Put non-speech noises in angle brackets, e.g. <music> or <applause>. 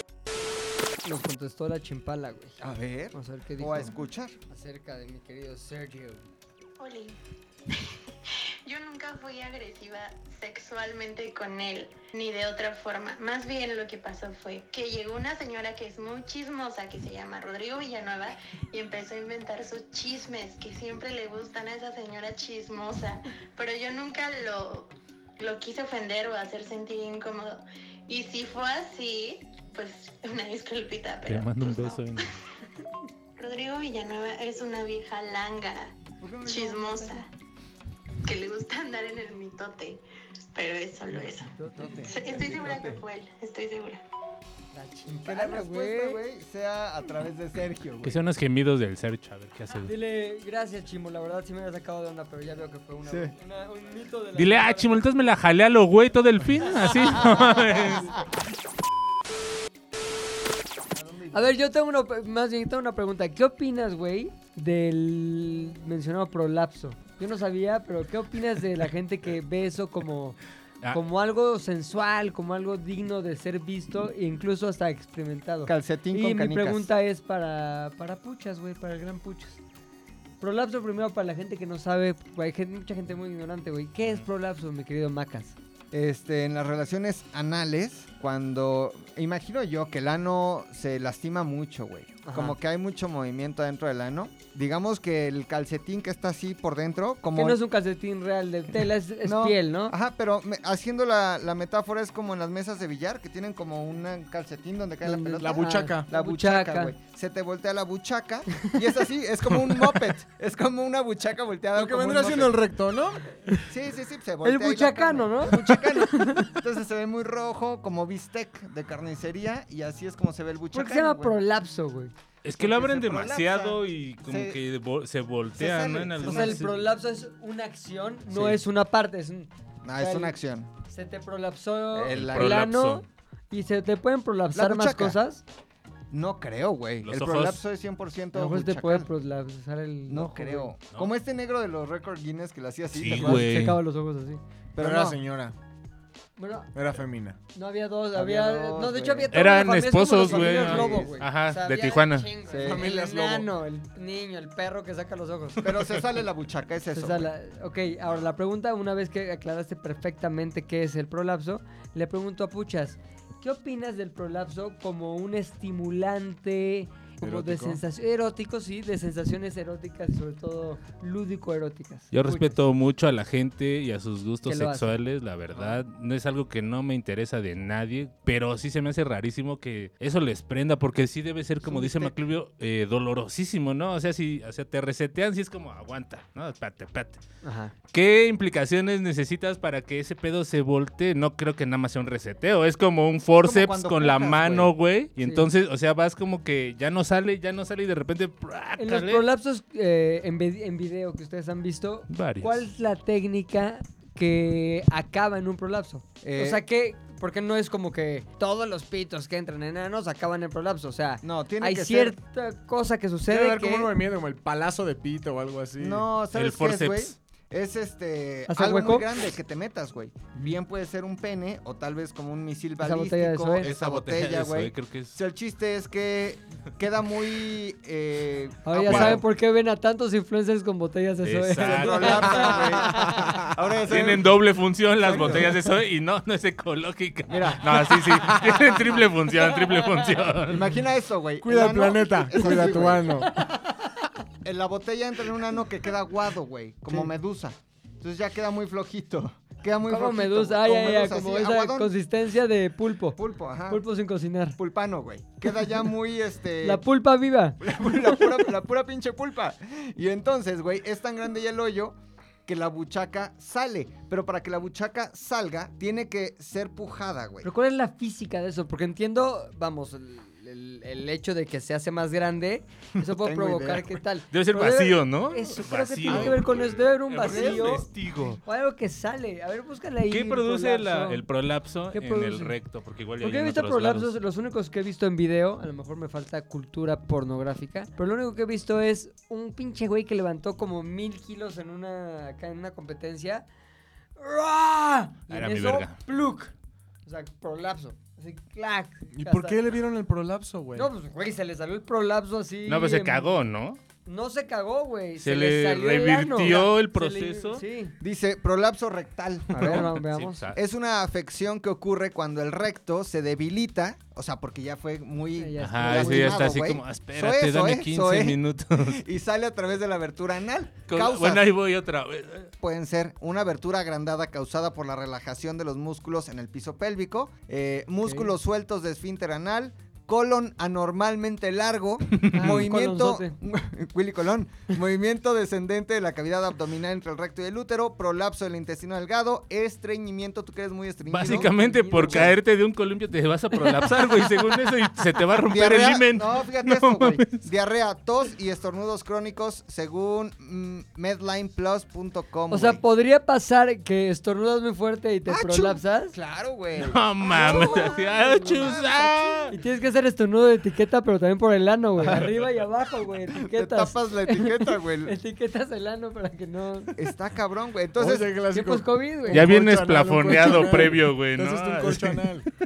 Nos contestó la chimpala, güey. A ver. Vamos a ver qué dijo O a escuchar. acerca de mi querido Sergio. Oli. Yo nunca fui agresiva sexualmente con él, ni de otra forma. Más bien lo que pasó fue que llegó una señora que es muy chismosa, que se llama Rodrigo Villanueva, y empezó a inventar sus chismes, que siempre le gustan a esa señora chismosa. Pero yo nunca lo, lo quise ofender o hacer sentir incómodo. Y si fue así, pues una disculpita, pero... pues, no. Rodrigo Villanueva es una vieja langa chismosa que le gusta andar en el mitote, pero es solo eso. Estoy segura que fue él, estoy segura. La Que la chimpala, respuesta, güey. güey, sea a través de Sergio, Que güey. sean los gemidos del search, a ver qué hace. Dile, gracias, Chimo. La verdad sí me había sacado de onda, pero ya veo que fue una, una- un mito de la. Dile, ah, chimo, entonces me la jalé a lo güey todo el fin, así. <laughs> no mames. A ver, yo tengo una, más bien tengo una pregunta. ¿Qué opinas, güey, del mencionado prolapso? Yo no sabía, pero ¿qué opinas de la gente que ve eso <laughs> como, Ah. como algo sensual, como algo digno de ser visto e incluso hasta experimentado? Calcetín y con mi canicas. pregunta es para, para Puchas, güey, para el gran Puchas. Prolapso primero para la gente que no sabe, hay gen- mucha gente muy ignorante, güey. ¿Qué es prolapso, mi querido Macas? Este, en las relaciones anales, cuando imagino yo que el ano se lastima mucho, güey. Ajá. Como que hay mucho movimiento dentro del ano. Digamos que el calcetín que está así por dentro, como Que no es un calcetín real de tela, es, es <laughs> No. Ah, piel, ¿no? Ajá, pero me- haciendo la, la metáfora es como en las mesas de billar que tienen como un calcetín donde cae la Donde- Ah, pelota. La buchaca. La buchaca, güey. Se te voltea la buchaca y es así, es como un moped. Es como una buchaca volteada. Lo que como un vendrá siendo el moped. recto, ¿no? Sí, sí, sí, se voltea. El y la buchacano, pone. ¿no? Buchacano. Entonces se ve muy rojo, como bistec de carnicería y así es como se ve el buchacano. ¿Por qué se llama güey. prolapso, güey? Es que lo Porque abren se prolapsa. demasiado y como Se- que vo- se se voltea, sale, ¿no? En se O algunas- sea, el prolapso es una acción, no Sí. es una parte, es un... Ah, es una acción. Se te prolapsó El el, prolapso. ano y se te pueden prolapsar La más buchaca. cosas. No creo, güey. Los El ojos. prolapso es A lo 100% mejor se te puede buchacal. prolapsar el No ojo, güey. Ah, creo. ¿No? Como este negro de los récord Guinness que lo hacía así. Sí, ¿te acuerdas? güey. Se acaba los ojos así. Pero Pero era no. señora, Bueno, era femina. no había dos, Había había... dos, no, de hecho güey. había toda una Eran familia, es como los esposos, güey. familias ajá, Lobo, güey. Ajá, O sea, de había Tijuana. chingo, Sí. Familias El Lobo. enano, el niño, el perro que saca los ojos. Pero se sale la buchaca, es eso. O sea, güey. la- ok, ahora la pregunta, una vez que aclaraste perfectamente qué es el prolapso, le pregunto a Puchas, ¿qué opinas del prolapso como un estimulante, como de Erótico. sensación erótico, sí, de sensaciones eróticas y sobre todo lúdico eróticas? Yo respeto mucho a la gente y a sus gustos Que lo hace. sexuales, la verdad. No es algo que no me interesa de nadie, pero sí se me hace rarísimo que eso les prenda, porque sí debe ser, como un dice bistec. Maclubio, eh, dolorosísimo, ¿no? O sea, si o sea, te resetean, sí es como, aguanta, ¿no? Espérate, espérate. Ajá. ¿Qué implicaciones necesitas para que ese pedo se voltee? No creo que nada más sea un reseteo. Es como un forceps cuando con la pujas, mano, güey. Sí. Y entonces, o sea, vas como que ya no sale, ya no sale y de repente... En los ¡prácale! prolapsos eh, en, vi- en video que ustedes han visto, Varios. ¿cuál es la técnica que acaba en un prolapso? Eh, o sea, que, porque no es como que todos los pitos que entran en enanos acaban en prolapso, o sea... No, tiene Hay que cierta cosa que Debe sucede haber que... como un movimiento, como el palazo de pito o algo así. ser... No, ¿sabes El qué es, güey? forceps. Es este ¿Hacer algo hueco? muy grande que te metas, güey. Bien puede ser un pene o tal vez como un misil Esa botella de balístico, Zoe. esa botella, de Zoe, güey. Creo que O es... sea, el chiste es que queda muy eh, Ahora ya aguado. saben por qué ven a tantos influencers con botellas de Zoe. <laughs> Se Exacto. <laughs> prolapsa, güey. Ah, Ahora ya saben- <laughs> Tienen doble función las Exacto. botellas de Zoe y no, no es ecológica. Mira. No, sí, sí. Tienen triple función, triple función. Imagina eso, güey. Cuida el ano- <laughs> planeta, es cuida así, tu güey. ano. En la botella entra en un ano que queda aguado, güey. Como Sí. medusa. Entonces ya queda muy flojito. <laughs> Queda muy Como flojito. medusa, ay, güey. ay, ay, medusa, como así, esa aguadón. consistencia de pulpo. Pulpo, ajá. Pulpo sin cocinar. Pulpano, güey. Queda ya muy, <laughs> este... La pulpa viva. <laughs> la, pura, la pura pinche pulpa. Y entonces, güey, es tan grande ya el hoyo que la buchaca sale. Pero para que la buchaca salga, tiene que ser pujada, güey. Pero ¿cuál es la física de eso? Porque entiendo, vamos, el, el- el hecho de que se hace más grande, eso puede <laughs> tengo provocar idea, qué tal. Debe ser Pero debe- vacío, ¿no? Eso creo que tiene que ver con eso. Debe haber un Porque eres vacío testigo. o algo que sale. A ver, búscale ahí. ¿Qué el produce la- prolapso. el prolapso ¿Qué en produce? el recto? Porque igual ya Porque hay he en visto otros prolapsos, lados. los únicos que he visto en video, a lo mejor me falta cultura pornográfica, pero lo único que he visto es un pinche güey que levantó como mil kilos en una, acá en una competencia. ¡Ruah! Y Era en mi eso, verga. pluk. O sea, prolapso. Así, clac. ¿Y Ya por está. qué le vieron el prolapso, güey? No, pues güey, se le salió el prolapso así. No, pues se em, cagó, ¿no? No se cagó, güey. Se le salió ano. revirtió Se el le- proceso. Sí. Dice, <laughs> prolapso rectal. A ver, vamos, veamos. Sí, pues, ah. o sea, Es una afección que ocurre cuando el recto se debilita, o sea, porque ya fue Sí, muy... ya está. Ajá, muy ese ya está lastimado, así güey. eh, como, espérate, Zoe, dame Zoe, 15 Zoe". minutos. <laughs> Y sale a través de la abertura anal. Con- Causas Bueno, ahí voy otra vez. pueden ser una abertura agrandada causada por la relajación de los músculos en el piso pélvico, eh, músculos sueltos de esfínter anal, colon anormalmente largo, <laughs> Ah, movimiento... colonzote. <laughs> Willy Colón. Movimiento descendente de la cavidad abdominal entre el recto y el útero, prolapso del intestino delgado, estreñimiento, tú que eres muy estreñido. Básicamente, por Sí. caerte de un columpio te vas a prolapsar, güey. Según eso, y se te va a romper Diarrea- el himen. No, fíjate <laughs> No esto, güey. Diarrea, tos y estornudos crónicos según mm, medlineplus.com. O sea, güey. podría pasar que estornudas muy fuerte y te Achú. prolapsas. Claro, güey. No mames. <laughs> ah. así, ¡ah, chusa! Y tienes que hacer estornudo de etiqueta, pero también por el ano, güey. Arriba y abajo, güey. Te Etiquetas. tapas <laughs> la etiqueta, güey. Etiquetas el ano para que no. Está cabrón, güey. Entonces, Oye, qué Tiempos clásico. COVID, güey. Ya Un vienes corcho anal, un corcho plafoneado anal. previo, güey, Te ¿no? <laughs> haces un corcho anal.